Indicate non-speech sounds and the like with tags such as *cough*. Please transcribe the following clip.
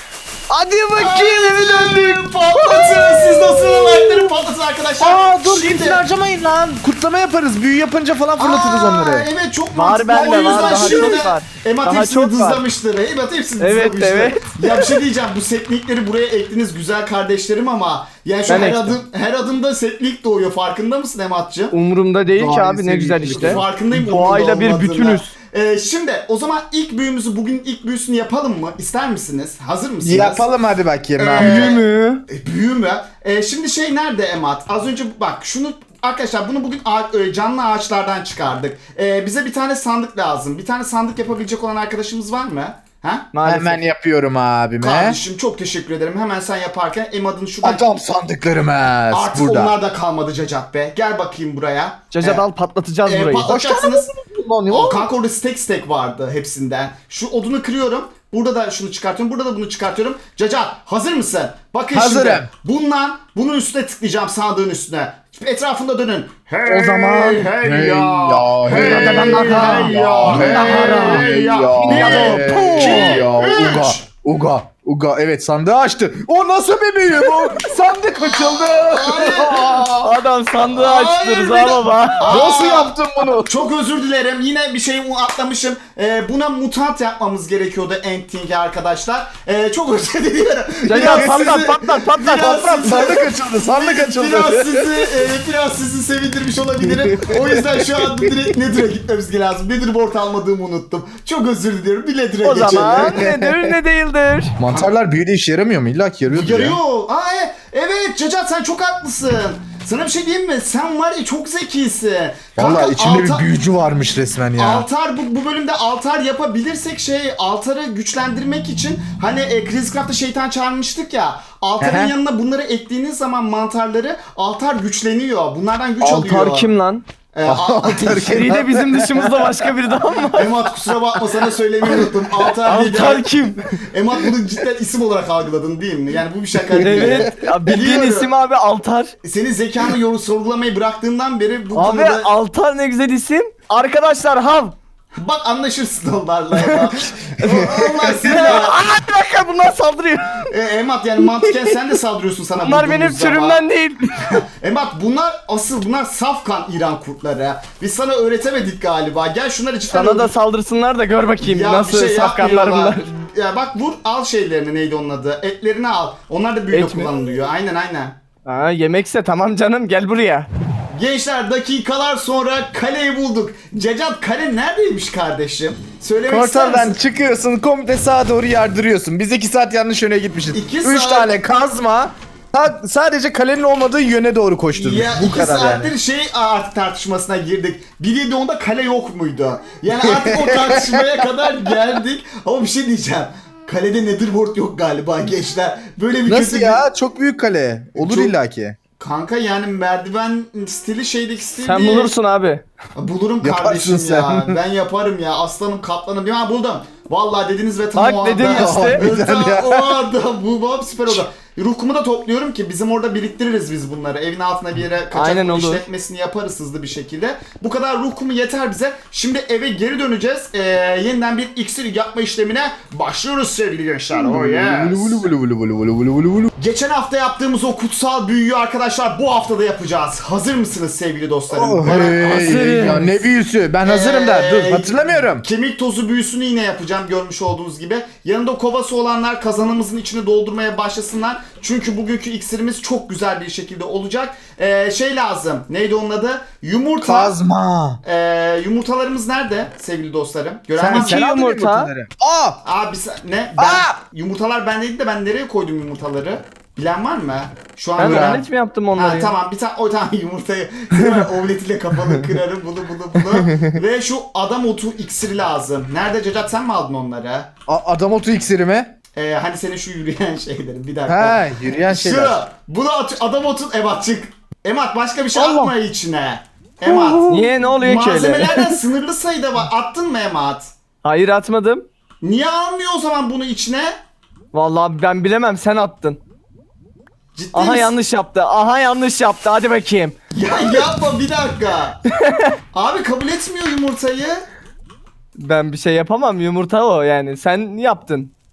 Hadi bakayım eve döndük. Patlatın siz nasıl like'ları patlatın arkadaşlar. Aa dur Şimdi- hepsini harcamayın lan. Kutlama yaparız. Büyü yapınca falan fırlatırız Aa, onları. Evet çok Var mantıklı. bende, o yüzden var, daha şimdi çok var. Emat Daha hepsini çok var. dızlamıştır. Emat hepsini Evet, dızlamıştır. evet. Ya bir şey diyeceğim bu setlikleri buraya ektiniz güzel kardeşlerim ama ya şu Ben her ektim. adım her adımda setlik doğuyor farkında mısın Emat'cığım? Umurumda değil ki Doğayı abi ne güzel işte. Farkındayım Doğayla bir bütünüz. Ee, şimdi o zaman ilk büyümüzü bugün ilk büyüsünü yapalım mı? İster misiniz? Hazır mısınız? Yapalım hadi bakayım. Ee. Büyü mü? E, büyü mü? E, şimdi şey nerede Emat? Az önce bak şunu arkadaşlar bunu bugün ağa- e, canlı ağaçlardan çıkardık. E, bize bir tane sandık lazım. Bir tane sandık yapabilecek olan arkadaşımız var mı? Ha? Maalesef. Hemen yapıyorum abime. Kardeşim çok teşekkür ederim. Hemen sen yaparken Emad'ın şuradan... Adam sandıklarımız Artık burada. onlar da kalmadı Cacat be. Gel bakayım buraya. Cacat E, al patlatacağız e, burayı. patlatacaksınız. Ya. Aa, kanka orada stack stack vardı hepsinden. Şu odunu kırıyorum. Burada da şunu çıkartıyorum. Burada da bunu çıkartıyorum. Cacat hazır mısın? Bakın Hazırım. şimdi. Bundan bunun üstüne tıklayacağım sandığın üstüne. Şimdi etrafında dönün. Hey, O zaman- hey, Hey ya. ya, Hey, hey hey, ya, hey ya. hey Hey ya. ya, Bir adım. hey İki, ya, üç. Uga, Uga, Uga. Evet sandığı açtı. O nasıl bir büyü bu? Sandık açıldı. Adam sandığı Hayır, açtı bir Rıza baba. Nasıl yaptın bunu? Çok özür dilerim. Yine bir şeyi atlamışım. Ee, buna mutant yapmamız gerekiyordu Ending'e arkadaşlar. Ee, çok özür diliyorum. Cacat Biraz patlat sizi- patlat patlat biraz patlat. sizi- Sandık açıldı, sandık açıldı. Biraz sizi, e, biraz sizi sevindirmiş olabilirim. O yüzden şu an direkt Nether'a gitmemiz lazım. Netherboard almadığımı unuttum. Çok özür diliyorum. Bir Nether'a O geçelim. zaman nedir ne değildir. Mantarlar büyüde işe yaramıyor mu? İlla ki yarıyordur ya. Yarıyor. Aa, e- evet Cacat sen çok haklısın. Sana bir şey diyeyim mi? Sen var ya çok zekisin. Valla Kanka, içinde alta- bir büyücü varmış resmen ya. Altar bu, bu bölümde altar yapabilirsek şey altarı güçlendirmek için hani e, Chris Craft'ta şeytan çağırmıştık ya altarın Hı yanına bunları eklediğiniz zaman mantarları altar güçleniyor. Bunlardan güç alıyor. Altar kim lan? E, a- İyi de bizim dışımızda başka biri daha mı var? *laughs* Emat kusura bakma sana söylemeyi unuttum. Altar diye Altar kim? Emat bunu cidden isim olarak algıladın değil mi? Yani bu bir şaka değil. Evet. Ya bildiğin Biliyorum. isim abi Altar. Senin zekanı yor sorgulamayı bıraktığından beri bu Abi konuda... Altar ne güzel isim. Arkadaşlar hav. Bak anlaşırsın onlarla Emat. *laughs* Onlar seni Aa, bir dakika bunlar saldırıyor. E, Emat yani mantıken sen de saldırıyorsun sana Bunlar bulduğumuz benim zaman. sürümden değil. *laughs* Emat bunlar asıl bunlar safkan İran kurtları. Biz sana öğretemedik galiba. Gel şunları cidden Sana da öldür- saldırsınlar da gör bakayım Ya nasıl şey safkanlar bunlar. Ya bak vur al şeylerini neydi onun adı. Etlerini al. Onlar da büyüde Et mi? kullanılıyor. Aynen aynen. Ha, yemekse tamam canım gel buraya. Gençler dakikalar sonra kaleyi bulduk. Cacat kale neredeymiş kardeşim? Söylemek ister Portaldan çıkıyorsun komple sağa doğru yardırıyorsun. Biz iki saat yanlış yöne gitmişiz. İki 3 saat- tane kazma. ta- sadece kalenin olmadığı yöne doğru koşturduk. Ya Bu iki kadar saattir yani. şey artık tartışmasına girdik. 1.7.10'da kale yok muydu? Yani artık o *laughs* tartışmaya kadar geldik. Ama bir şey diyeceğim. Kalede Netherworld yok galiba gençler. Böyle bir Nasıl kötü bir- ya? Çok büyük kale. Olur Çok- illaki. Kanka yani merdiven stili şeydeki stil Sen değil. bulursun abi. Bulurum Yaparsın kardeşim sen. ya. Ben yaparım ya. Aslanım kaplanım. Ya buldum. Vallahi dediniz ve tam Bak o anda. dedim işte. *laughs* Ya. o anda bulmam süper oldu. *laughs* Ruhumu da topluyorum ki bizim orada biriktiririz biz bunları. Evin altına bir yere kaçak Aynen olur. işletmesini yaparız hızlı bir şekilde. Bu kadar ruh kumu yeter bize. Şimdi eve geri döneceğiz. Ee, yeniden bir iksir yapma işlemine başlıyoruz sevgili gençler. Oh yes. Geçen hafta yaptığımız o kutsal büyüyü arkadaşlar bu hafta da yapacağız. Hazır mısınız sevgili dostlarım? Oh, hey, hazırız. ya ne büyüsü? Ben hazırım da. Ee, Dur hatırlamıyorum. Kemik tozu büyüsünü yine yapacağım görmüş olduğunuz gibi. Yanında kovası olanlar kazanımızın içini doldurmaya başlasınlar. Çünkü bugünkü iksirimiz çok güzel bir şekilde olacak. Ee, şey lazım. Neydi onun adı? Yumurta. Kazma. Ee, yumurtalarımız nerede sevgili dostlarım? Gören Sen, var mı? İki sen aldın yumurta. yumurtaları. Aa! Abi sen- ne? Ben, Aa! Yumurtalar bendeydi de ben nereye koydum yumurtaları? Bilen var mı? Şu an Ben gören- lanet mi yaptım onları? Ha, ya? tamam bir tane o tane *laughs* yumurtayı omletiyle kapalı kırarım bunu bunu bunu. *laughs* Ve şu adam otu iksiri lazım. Nerede Cacat sen mi aldın onları? A- adam otu iksiri mi? Ee, hani senin şu yürüyen *laughs* şeylerin bir dakika. Ha, yürüyen Şu şeyler. bunu at adam otun Emat çık. Emat başka bir şey Allah. atma içine. Emat. Niye ne oluyor ki öyle? Malzemelerden sınırlı sayıda var. Attın mı Emat? Hayır atmadım. Niye almıyor o zaman bunu içine? Vallahi ben bilemem sen attın. Ciddi Aha misin? yanlış yaptı. Aha yanlış yaptı. Hadi bakayım. *laughs* Ya yapma bir dakika. *laughs* Abi kabul etmiyor yumurtayı. Ben bir şey yapamam. Yumurta o yani. Sen yaptın.